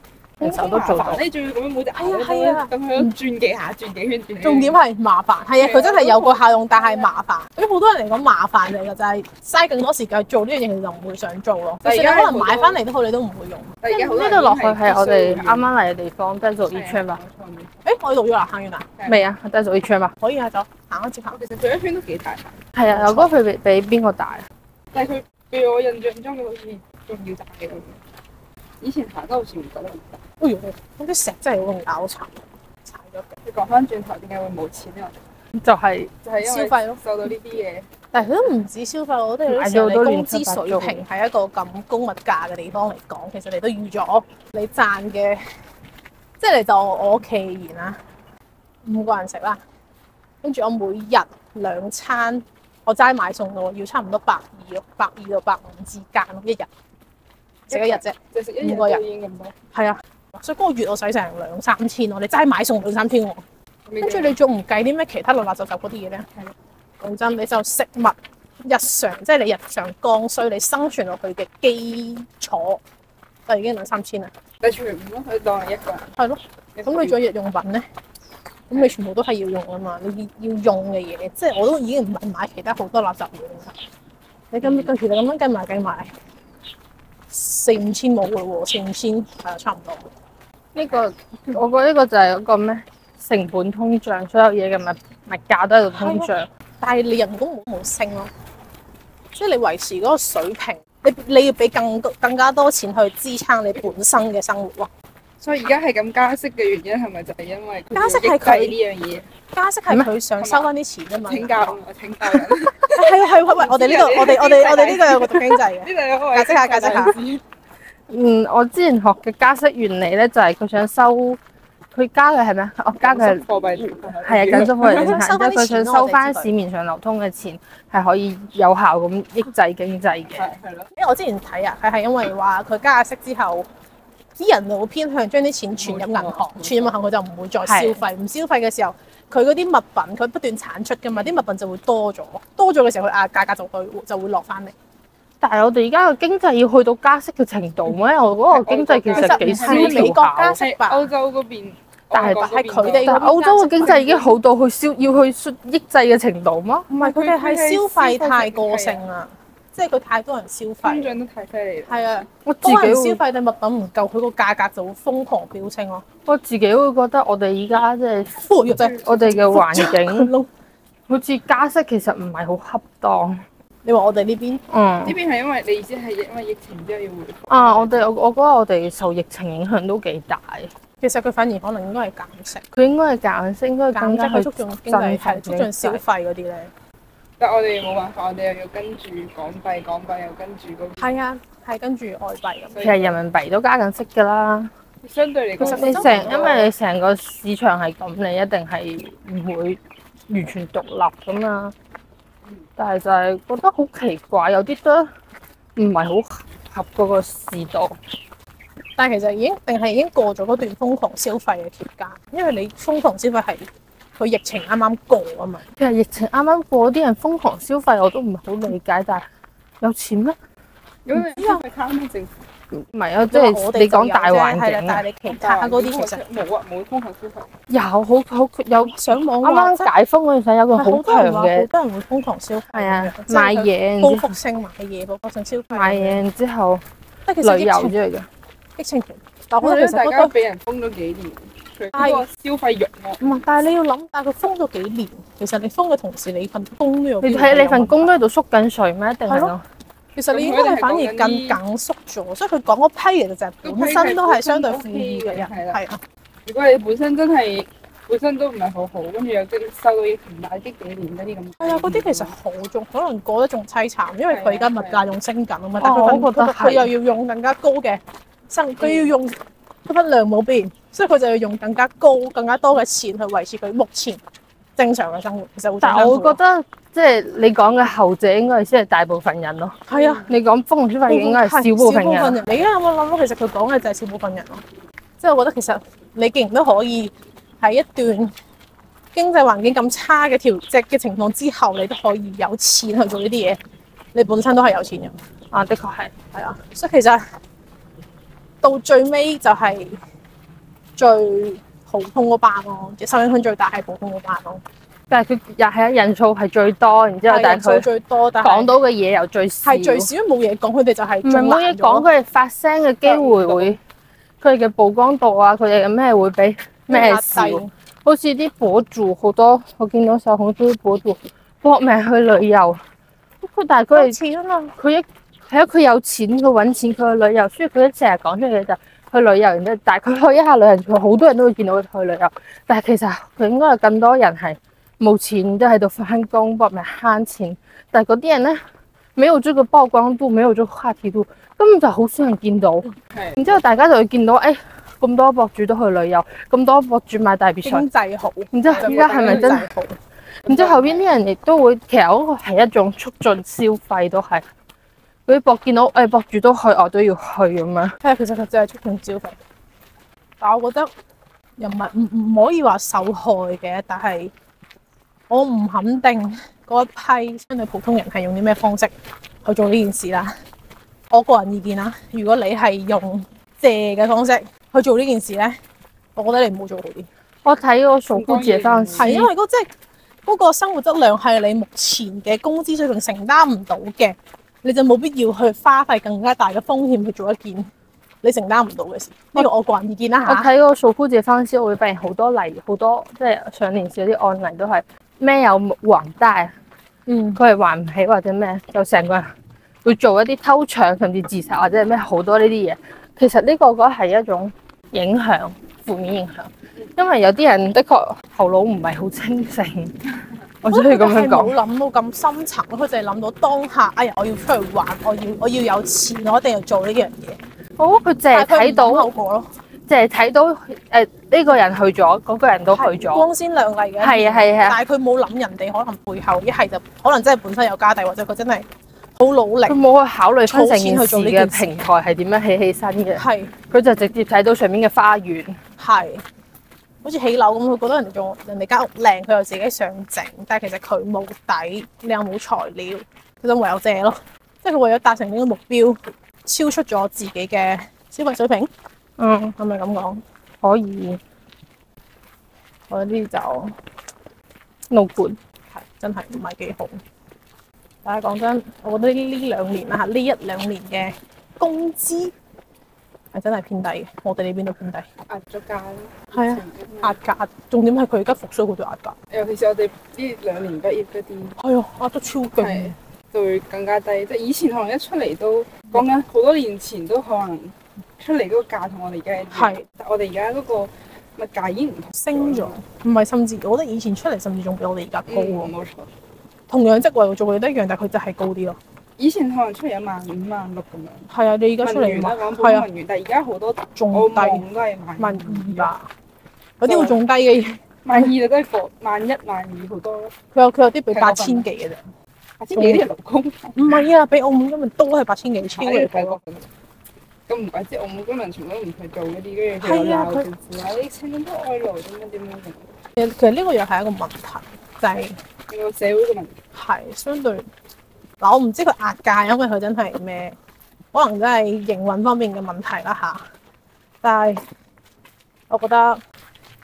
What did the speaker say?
人手都做到好麻煩你仲要咁樣哎每隻牙係啊係啊咁樣轉幾下，轉幾圈，轉幾圈重點係麻煩，係啊，佢真係有個效用，但係麻煩。對於好多人嚟講，麻煩嚟嘅就係嘥更多時間做呢樣嘢，其實唔會想做咯。就但係算而你家可能好多買翻嚟都好，你都唔會用。但係而家啊好多呢人度落去係我哋啱係啱嚟嘅地方，低俗必須 E 要 tram 啊？誒、我哋錄咗啦，行完啦，未啊？低俗 E tram 啊？可以啊，走，行開接行我。其實做一圈都幾大下，係啊，我嗰個比比邊個啊大？但係佢俾我印象中嘅好似仲要大嘅咁樣。以前行得好似唔覺得咁大。哎呦，咁啲石真係好容易咬殘，踩咗腳。你講翻轉頭，點解會冇錢咧？就係就係因為消費咯受到呢啲嘢。但係佢都唔止消費，我覺得有啲時候你工資水平係一個咁高物價嘅地方嚟講，其實你都預咗你賺嘅，即係你就我屋企而言啦，五個人食啦，跟住我每日兩餐，我齋買餸嘅喎，要差唔多百二咯，百二到百五之間咯，一日食一日啫。就食一日五個人都已經咁多，係啊，所以嗰個月我使成兩三千喎，你齋買餸兩三千喎。跟跟住你仲唔計啲咩其他垃垃雜雜嗰啲嘢咧啊係咯？講真，你就食物日常，即係你日常剛需，你生存落去嘅基礎就已經兩三千啦。你全部咯，佢當係一個人。係咯，一個咁你月仲有日用品咧？咁你全部都係要用啊嘛，你要要用嘅嘢，即係我都已經唔係買其他好多垃圾嘢啦。你嗯咁咁其實咁樣計埋計埋，四五千冇嘅喎，四五千係啊，差唔多。呢個，我覺得呢個就係嗰個咩成本通脹，所有嘢嘅物物價都喺度通脹。但係你人工冇冇升咯，即係你維持嗰個水平，你你要俾更更加多錢去支撐你本身嘅生活咯。所以而家係咁加息嘅原因係咪就係因為加息係係佢呢樣嘢？加息係佢想收翻啲錢啫嘛。請教我，請教人。呢係啊係啊 喂，我哋呢度我哋我啊哋我哋呢個有個讀經濟嘅， 度有個解釋下解釋下。嗯，我之前學嘅加息原理咧，就係佢想收佢加嘅係咩啊？我加嘅係貨幣係啊，緊縮貨幣政策，收然返啲之後佢想錢咯收我哋翻知道市面上流通嘅錢，係可以有效咁抑制經濟嘅。係係咯，因為我之前睇啊，佢係因為話佢加息之後，啲人就會偏向將啲錢存入銀行，冇錯存入銀行佢就唔會再消費，唔消費嘅時候，佢嗰啲物品佢不斷產出㗎嘛，啲物品就會多咗，多咗嘅時候佢啊價格就會就會落翻嚟。但係我哋而家嘅經濟要去到加息嘅程度咩？我嗰個經濟其實其幾實唔係美蕭國條加下息係歐洲嗰邊，但係外國嗰邊係佢哋但係歐洲嘅經濟已經好到去消要去縮抑制嘅程度嗎？唔係佢哋係消費太啊過盛啦，即係佢啊太多人消通費，脹都太犀利啦。係啊，我自己多人消會費嘅物品唔夠，佢個價格就會瘋狂飆升咯。我自己會覺得我哋而家即係副業啫，我哋嘅環 境，窿好似加息其實唔係好恰當。你話我哋呢邊嗯呢。邊係因為你意思係因為疫情之後要回復啊！我哋我我覺得我哋受疫情影響都幾大，其實佢反而可能應該係減息。佢應該係減息，應該減更息加去去促進經濟，係促進消經濟費嗰啲咧。但我哋冇辦法，我哋又要跟住港幣，港幣又跟住嗰邊，係啊，係跟住外幣咁。所其實人民幣都加緊息㗎啦。以相對嚟其實你都講，唔成多因為你成個市場係咁，你一定係唔會完全獨立㗎嘛。但係就係覺得好奇怪，有啲都唔係好合嗰個市道。但係其實已經定係已經過咗嗰段瘋狂消費嘅期間，因為你瘋狂消費係佢疫情啱啱過啊嘛。其實疫情啱啱過，啲人瘋狂消費，我都唔係好理解。但係有錢咩？咁啊你因為卡咩政府？唔係啊，即係你講大環係啦境啊但係你其他嗰啲其實冇啊，冇通行消費。有好好有上網話啱啱解封嗰陣時，有個係好好強多人話，好嘅多人會瘋狂消費。係啊，即係買佢嘢，報然之後復性買嘢，報復性消費。買嘢，。然之後但其實旅疫遊之情類嘅。疫情期，但啊我我覺得覺得其大實家都嗰個俾人封咗幾年，佢嗰個消費慾望，唔係，但係你要諗，但係佢封咗幾年，其實你封嘅同時，你份工都有。你睇你份工都喺度縮緊水咩？一定係咯。其實你應該係反而更緊縮咗，所以佢講嗰批其實就係本身都係相對富裕嘅人，係啦係啊，如果你本身真係本身都唔係好好，跟住又跟收到疫情打擊幾年嗰啲咁，係啊，嗰啲其實好仲可能過得仲凄慘，因為佢而家物價仲升緊啊嘛，係啊但係佢我覺得份係嗯佢又要用更加高嘅生，佢要用佢份量冇變，所以佢就要用更加高、更加多嘅錢去維持佢目前正常嘅生活，其實會但係我覺得得即係你講嘅後者應該係先係大部分人咯。係啊，你講瘋狂消費嘅應該係少部分少部分人。人。你而家有冇諗到其實佢講嘅就係少部分人咯？即係我覺得其實你既然都可以喺一段經濟環境咁差嘅條即係嘅情況之後，你都可以有錢去做呢啲嘢，你本身都係有錢人，啊，的確係。係啊。所以其實到最尾就係最普通嗰班咯，受影響最大係普通嗰班咯。但係佢又係啊人數係最多，然之後係但人係數佢最多，但講係到嘅嘢又最少。係最少冇嘢講，佢哋就係唔係仲冇嘢難咗講，佢哋發聲嘅機會會，佢哋嘅曝光度啊，佢哋嘅咩會比咩壓少？低好似啲博主好多，我見到受控啲博主搏命去旅遊，佢但係佢有係錢啊嘛。佢一係啊，佢有錢，佢揾錢，佢去旅遊，所以佢一成日講出嚟就係去旅遊，然之後但係佢去一下旅行，佢好多人都會見到佢去旅遊，但係其實佢應該有更多人係冇錢，都喺度翻工搏命慳錢，但係嗰啲人咧沒有這個曝光度，沒有這個話題度，根本就好少人見到。係然之後大家就會見到，誒、咁多博主都去旅遊，咁多博主買大別墅，經濟好，然之後啊依家係咪真係？好？然之後後邊啲人亦都會，其實嗰個係一種促進消費都係。嗰啲博見到誒、哎博主都去，我都要去咁樣。係其實佢就係促進消費，但我覺得又唔係唔唔可以話受害嘅，但係我唔肯定嗰一批相對普通人係用啲咩方式去做呢件事啦。我個人意見啦，如果你係用借嘅方式去做呢件事咧，我覺得你唔好做好啲，我睇我傻姑姐嗰陣時，係啊因為嗰即係嗰個生活質量係你目前嘅工資水平承擔唔到嘅，你就冇必要去花費更加大嘅風險去做一件你承擔唔到嘅事。呢個我個人意見啦我嚇。睇嗰個數姑姐翻先，我會發現好多例，好多即係上年少啲案例都係咩有還貸，嗯，佢係還唔起或者咩，就成個人會做一啲偷搶甚至自殺或者係咩好多呢啲嘢。其實呢個我覺得係一種影響負面影響，因為有啲人的確頭腦唔係好清醒， 我只可以咁樣嗯我。講覺得佢係冇諗到咁深層，佢就係諗到當下，哎呀，我要出去玩，我要我要有錢，我一定要做呢樣嘢。好，佢淨係但係佢睇唔到諗，後果咯，淨係睇到誒呢、個人去咗，嗰、個人都去係咗，光鮮亮麗嘅。係啊係但啊，係佢冇諗人哋可能背後一係就可能真係本身有家底，或者佢真係好努力佢。冇去考慮翻成儲錢件去事做呢件嘅事平台係點樣起起身嘅，係佢就直接睇到上面嘅花園。係，好似起樓咁，佢覺得人哋仲人哋間屋靚，佢又自己想整，但係其實佢冇底，你又冇材料，佢就唯有借咯。即係佢為咗達成呢個目標，超出咗自己嘅消費水平，嗯，係咪咁講？可以我呢啲就〜 no good。係真係唔係幾好。但係講真，我覺得呢兩年啊啦，呢一兩年嘅工資係真係偏低嘅，我哋呢邊都偏低，嗯壓咗價啦。係啊壓價。重點係佢而家復甦嗰度壓價，尤其是我哋呢兩年畢業嗰啲，係啊，壓得超勁係。就會更加低。即係以前可能一出嚟都講緊好多年前都可能出嚟嗰個價同我哋而家一樣，係但我哋而家嗰個物價已經唔同升咗，唔係甚至，我覺得以前出嚟甚至仲比我哋而家高高喎。喎，冇錯。同樣職位我做嘅都一樣，但係佢就係高啲咯。以前可能出嚟一萬五萬六咁樣，係啊，你而家出文員嚟啦買講普係通啊，文員，但係而家好多我仲低望都係萬萬二吧，有啲會仲低 嘅，萬二就都係個萬一萬二好多咯。佢有佢有啲啊俾八千幾嘅啫。八千幾啲係勞工，唔係啊，比澳門今日都係八千幾超呢離個泰譜國咁。咁唔怪之澳門居民全部都唔去做嗰啲，跟住佢係又啊鬧佢政府啊！你請咁多外勞點樣點樣點樣，其實其實呢個又係一個問題，就係、成個社會嘅問題。係相對嗱，我唔知佢壓價，因為佢真係咩，可能真係營運方面嘅問題啦吓，但係我覺得